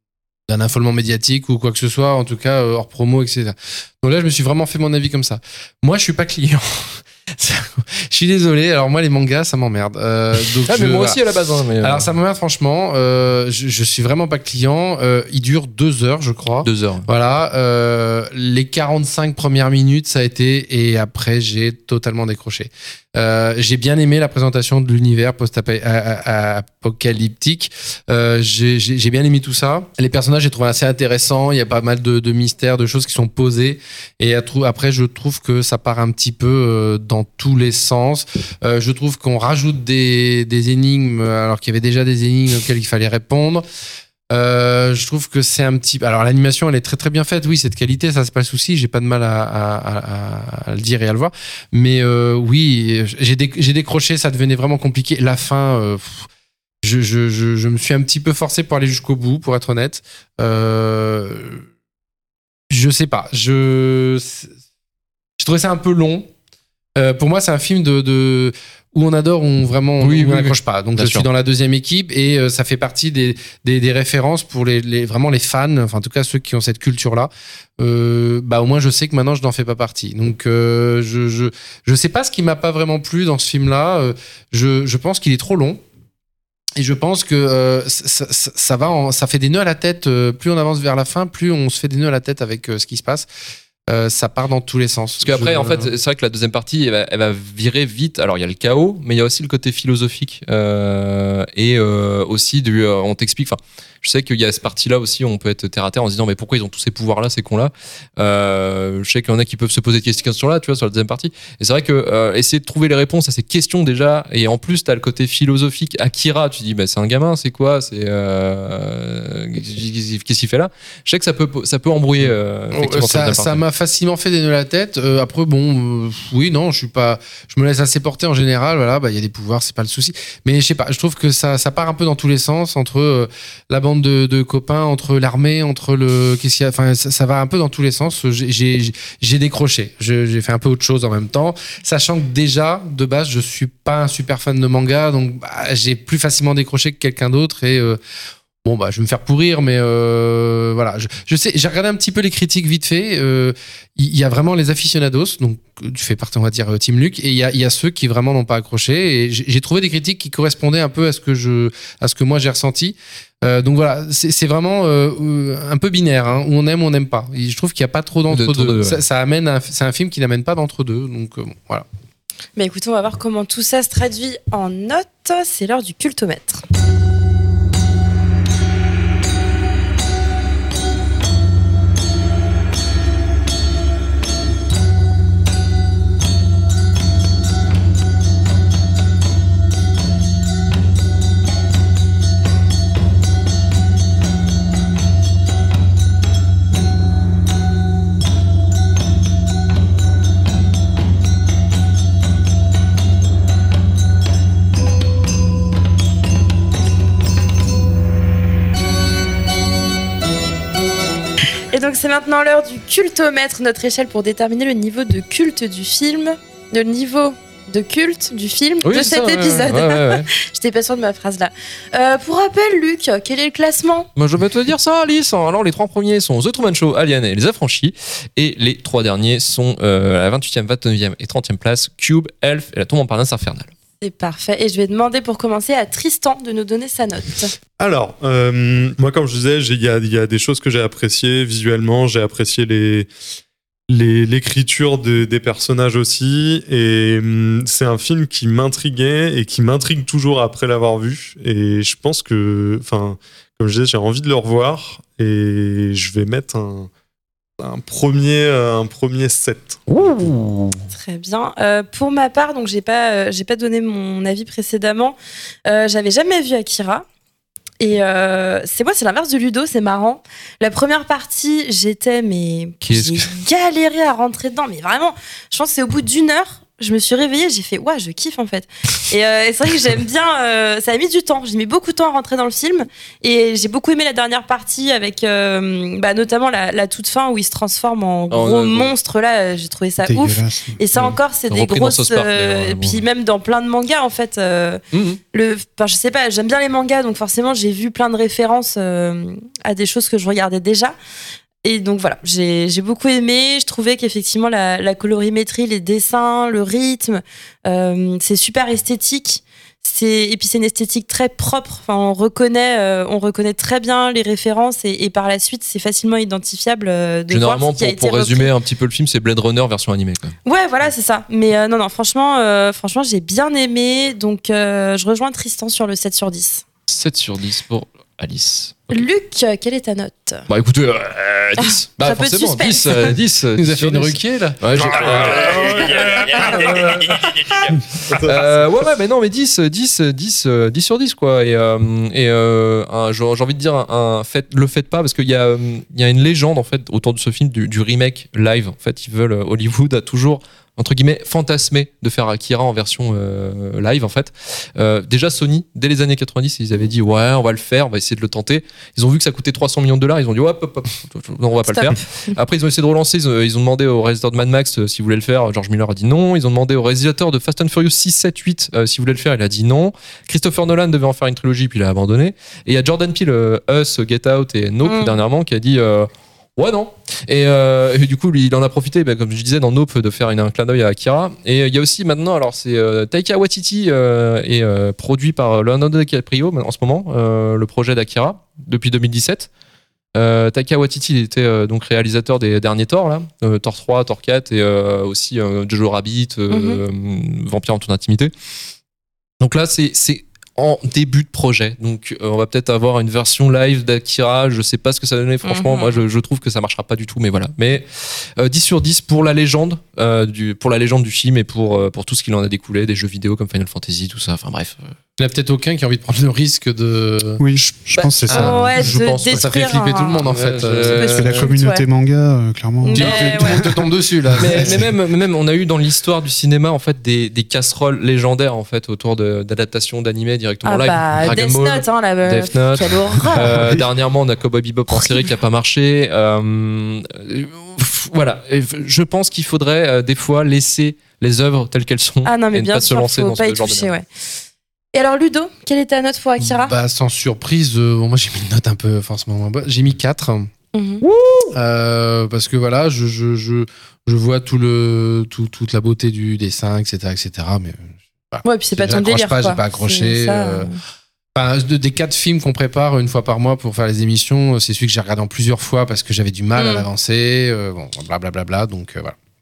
d'un affolement médiatique ou quoi que ce soit, en tout cas hors promo, etc. Donc là je me suis vraiment fait mon avis comme ça. Moi je suis pas client. Je suis désolé, alors moi les mangas ça m'emmerde. Euh, donc Ah, mais je- moi aussi à la base. hein, mais, euh, Alors ça m'emmerde franchement. Euh, je, je suis vraiment pas client. Euh, il dure deux heures, je crois. deux heures. Voilà. Euh, les 45 premières minutes, ça a été, et après j'ai totalement décroché. Euh, j'ai bien aimé la présentation de l'univers post-apocalyptique. Euh, j'ai bien aimé tout ça. Les personnages, j'ai trouvé assez intéressants. Il y a pas mal de, de mystères, de choses qui sont posées. Et après, je trouve que ça part un petit peu euh, dans tous les sens. Euh, je trouve qu'on rajoute des, des énigmes alors qu'il y avait déjà des énigmes auxquelles il fallait répondre. Euh, je trouve que c'est un petit. Alors l'animation, elle est très très bien faite. Oui, cette qualité, ça c'est pas le souci. J'ai pas de mal à, le dire et à le voir. Mais euh, oui, j'ai déc- j'ai décroché. Ça devenait vraiment compliqué. La fin. euh, je, me suis un petit peu forcé pour aller jusqu'au bout, pour être honnête. Je sais pas. Je, je trouvais ça un peu long. Euh, pour moi, c'est un film de, de où on adore, où on vraiment Oui, on oui, n'accroche pas. Donc Bien je sûr. suis dans la deuxième équipe et euh, ça fait partie des, des, des références pour les, les vraiment les fans, enfin en tout cas ceux qui ont cette culture là. Euh, bah au moins je sais que maintenant je n'en fais pas partie. Donc je je je sais pas ce qui m'a pas vraiment plu dans ce film là. je je pense qu'il est trop long. Et je pense que euh, ça, ça- ça va, en- ça fait des nœuds à la tête. euh, plus on avance vers la fin, plus on se fait des nœuds à la tête avec euh, ce qui se passe. Euh, ça part dans tous les sens. Parce qu'après, Je- en fait, c'est vrai que la deuxième partie, elle va, elle va virer vite. Alors, il y a le chaos, mais il y a aussi le côté philosophique. euh, et euh, aussi, du, on t'explique. Enfin, je sais qu'il y a cette partie-là aussi où on peut être terre à terre en se disant, mais pourquoi ils ont tous ces pouvoirs-là, ces cons-là Je sais qu'il y en a qui peuvent se poser des questions-là, tu vois, sur la deuxième partie. Et c'est vrai que essayer de trouver les réponses à ces questions déjà, et en plus, tu as le côté philosophique. Akira, tu dis, bah, c'est un gamin, c'est quoi C'est Qu'est-ce qu'il fait là? Je sais que ça peut, ça peut embrouiller. Oh, effectivement, ça m'a facilement fait des nœuds à la tête. Euh, après, bon, euh, oui, non, je suis pas. Je me laisse assez porter en général. Voilà, bah, il y a des pouvoirs, c'est pas le souci. Mais je sais pas, je trouve que ça, ça part un peu dans tous les sens entre euh, la bande de, copains, entre l'armée, entre le. Qu'est-ce qu'il y a Enfin, ça, va un peu dans tous les sens. J'ai- décroché. J'ai fait un peu autre chose en même temps, sachant que déjà, de base, je suis pas un super fan de manga, donc bah, j'ai plus facilement décroché que quelqu'un d'autre et. Bon bah je vais me faire pourrir mais euh, voilà. Je, je sais j'ai regardé un petit peu les critiques vite fait. Euh, il y, a vraiment les aficionados donc tu fais partie on va dire euh, Team Luc et il y a, il y a ceux qui vraiment n'ont pas accroché. Et j'ai trouvé des critiques qui correspondaient un peu à ce que je à ce que moi j'ai ressenti. Euh, donc voilà c'est c'est vraiment un peu binaire hein, où on aime ou on n'aime pas. Et je trouve qu'il n'y a pas trop d'entre D'entre-deux, deux ouais. ça, ça amène un- c'est un film qui n'amène pas d'entre deux donc euh, bon, voilà. Mais écoutez, on va voir comment tout ça se traduit en notes. C'est l'heure du cultomètre. Maintenant l'heure du cultomètre, notre échelle pour déterminer le niveau de culte du film, le niveau de culte du film Oui, de cet ça, épisode. ouais, ouais, ouais. J'étais pas sûre de ma phrase là. Euh, pour rappel, Luc, quel est le classement? Moi, je vais te dire ça, Alice. Alors, les trois premiers sont The Truman Show, Alien et Les Affranchis. Et les trois derniers sont euh, la 28e, 29e et 30e place Cube, Elf et La Tombe en Parnasse Infernale. C'est parfait. Et je vais demander pour commencer à Tristan de nous donner sa note. Alors, euh, moi, comme je disais, il y a, des choses que j'ai appréciées visuellement. J'ai apprécié les l'écriture de- des personnages aussi. Et hum, c'est un film qui m'intriguait et qui m'intrigue toujours après l'avoir vu. Et je pense que, enfin, comme je disais, j'ai envie de le revoir. Et je vais mettre un, un premier, euh, un premier set. Très bien. Euh, pour ma part, donc j'ai pas, euh, j'ai pas donné mon avis précédemment. Euh, J'avais jamais vu Akira. Et euh, c'est moi, c'est l'inverse de Ludo, c'est marrant. La première partie, j'étais, mais j'ai galéré à rentrer dedans, mais vraiment, je pense que c'est au bout d'une heure, je me suis réveillée, j'ai fait, ouais, je kiffe en fait. Et, euh, et c'est vrai que j'aime bien, euh, ça a mis du temps, j'ai mis beaucoup de temps à rentrer dans le film, et j'ai beaucoup aimé la dernière partie avec, euh, bah, notamment la, la toute fin où il se transforme en gros ouais, ouais. monstre, là, j'ai trouvé ça ouf. Et ça Ouais. encore, c'est des grosses. Park, euh, puis même dans plein de mangas, en fait. euh, Mhm. le, enfin, je sais pas, j'aime bien les mangas, donc forcément, j'ai vu plein de références euh, à des choses que je regardais déjà. Et donc voilà, j'ai j'ai beaucoup aimé. Je trouvais qu'effectivement, la, la colorimétrie, les dessins, le rythme, euh, c'est super esthétique. C'est et puis c'est une esthétique très propre. Enfin, on reconnaît, euh, on reconnaît très bien les références et, et par la suite, c'est facilement identifiable. euh, de Généralement, pour, pour résumer un petit peu le film, c'est Blade Runner version animée. Quoi. Ouais, voilà, c'est ça. Mais euh, non, non, franchement, franchement, j'ai bien aimé. Donc, je rejoins Tristan sur le 7 sur 10. 7 sur 10 pour Alice. Luc, quelle est ta note Bah écoutez, euh, 10. Bah un peu de forcément, suspense. 10, euh, 10. Il nous a 10 fait une sur 10. ruquier là. Ouais, j'ai- Euh, ouais, ouais, mais non, mais 10, 10, 10, euh, 10 sur 10, quoi. Et, euh, et euh, j'ai envie de dire, un, un fait, le faites pas, parce qu'il y, a, euh, y a une légende, en fait, autour de ce film, du, du remake live. En fait, ils veulent, euh, Hollywood a toujours, entre guillemets, fantasmé de faire Akira en version euh, live, en fait. Euh, déjà, Sony, dès les années 90, ils avaient dit, ouais, on va le faire, on va essayer de le tenter. Ils ont vu que ça coûtait 300 millions de dollars, ils ont dit, hop, hop, hop, non, on va pas le faire. Après, ils ont essayé de relancer. Ils ont, ils ont demandé au réalisateur de Mad Max euh, s'il voulait le faire. George Miller a dit non. Ils ont demandé au réalisateur de Fast and Furious 6, 7, 8 euh, s'il voulait le faire. Il a dit non. Christopher Nolan devait en faire une trilogie, puis il a abandonné. Et il y a Jordan Peele, Us, Get Out et Nope Mm. dernièrement, qui a dit. Ouais, non. Et, euh, et du coup, lui, il en a profité, bah, comme je disais, dans Nope, de faire une, un clin d'œil à Akira. Et euh, il y a aussi maintenant, alors c'est euh, Taika Waititi euh, et euh, produit par Leonardo DiCaprio en ce moment, le projet d'Akira, depuis 2017. Euh, Taika Waititi il était donc réalisateur des derniers Thor là, Thor 3, Thor 4 et aussi Jojo Rabbit, euh, Vampire en toute intimité. Donc là c'est en début de projet. Donc euh, on va peut-être avoir une version live d'Akira, je sais pas ce que ça donnait franchement, Mhm. moi je, je trouve que ça marchera pas du tout mais voilà. Mais euh, 10 sur 10 pour la légende euh, du pour la légende du film et pour euh, pour tout ce qu'il en a découlé, des jeux vidéo comme Final Fantasy tout ça. Enfin bref. Il n'y en a peut-être aucun qui a envie de prendre le risque de. Oui, je, je Bah, pense que c'est ça. Ah ouais, je pense que Ça fait flipper un- tout le monde en Ouais, fait. je- Euh, C'est la Ouais. communauté manga, euh, clairement. Mais tu- tu- tout le monde te tombe dessus là. mais, mais même, même, on a eu dans l'histoire du cinéma en fait des, des casseroles légendaires en fait autour de- d'adaptations d'animés directement Ah live. bah, Dragon Death Ball, Note, hein, la Death Note. Quelle horreur. Euh. Dernièrement, on a Cowboy Bebop en série qui a pas marché. Euh, voilà, Et je pense qu'il faudrait euh, des fois laisser les œuvres telles qu'elles sont Ah non, mais et ne bien pas se sûr, lancer faut dans pas ce genre de toucher, merde. ouais. Et alors, Ludo, quelle est ta note pour Akira Bah, sans surprise, euh, bon, moi j'ai mis une note un peu forcément moins bonne. J'ai mis 4. Mhm. Euh, parce que voilà, je, je, je, je vois tout le, tout, toute la beauté du dessin, etc. etc. mais Ouais, puis c'est pas ton délire. pas, quoi. j'ai pas accroché, ça, euh, euh, Enfin, de- des quatre films qu'on prépare une fois par mois pour faire les émissions, c'est celui que j'ai regardé en plusieurs fois parce que j'avais du mal à Mm. l'avancer. euh, bon, blablabla. donc euh, voilà.